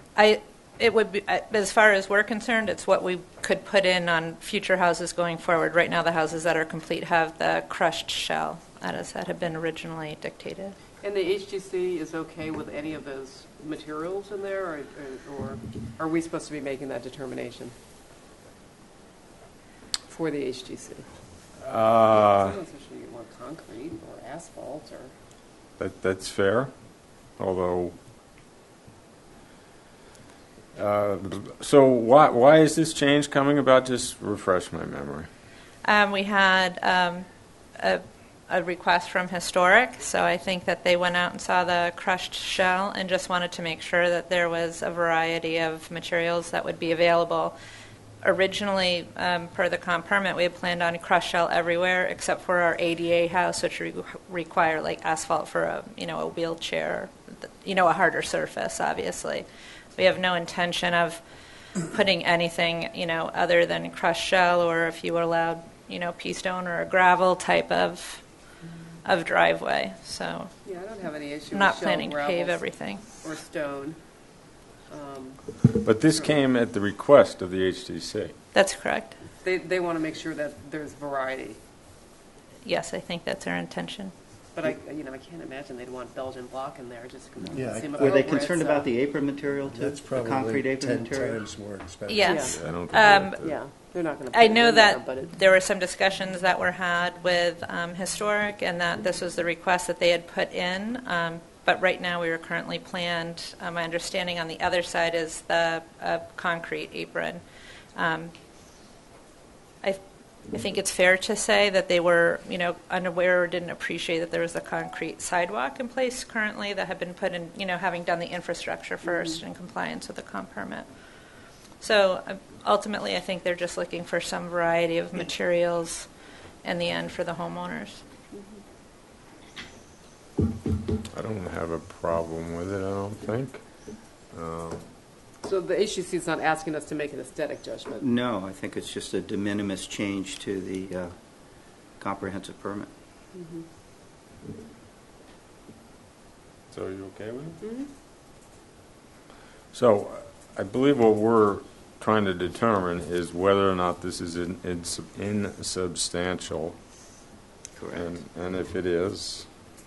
I, it would be, I- as far as we're concerned, it's what we could put in on future houses going forward. Right now, the houses that are complete have the crushed shell, that is, that had been originally dictated. And the HGC is okay with any of those materials in there, or, or are we supposed to be making that determination? For the HGC? uh, Someone's actually want concrete or asphalt or. that, that's fair, although, uh, so why, why is this change coming about? Just refresh my memory. Um, we had um, a, a request from Historic, so I think that they went out and saw the crushed shell and just wanted to make sure that there was a variety of materials that would be available. Originally, um, per the comp permit, we had planned on crushed shell everywhere except for our ADA house, which re- require like asphalt for a you know a wheelchair, you know a harder surface. Obviously, we have no intention of putting anything, you know, other than crushed shell or if you were allowed, you know, pea stone or a gravel type of, of driveway. So Yeah, I don't have any issue I'm with not shell, planning to pave gravel, everything. or stone. Um, But this came at the request of the HTC. That's correct. They, they want to make sure that there's variety, Yes, I think that's our intention. but I, you know, I can't imagine they'd want Belgian block in there, just completely Yeah, I- seem Were they appropriate, concerned so- about the apron material too? uh, that's The probably concrete apron ten material? times more expensive. Yes. I don't think Um, that- Yeah, they're not going to. I know But that it, there were some discussions that were had with um, Historic and that this was the request that they had put in. Um, But right now, we are currently planned, uh, my understanding on the other side is the uh, concrete apron. Um, I I think it's fair to say that they were, you know, unaware or didn't appreciate that there was a concrete sidewalk in place currently that had been put in, you know, having done the infrastructure first Mm-hmm. in compliance with the comp permit. So uh, ultimately, I think they're just looking for some variety of materials in the end for the homeowners. I don't have a problem with it, I don't think. so the HGC is not asking us to make an aesthetic judgment. No, I think it's just a de minimis change to the uh, comprehensive permit. So are you okay with it? So I believe what we're trying to determine is whether or not this is in- ins- insubstantial. And, and if it is,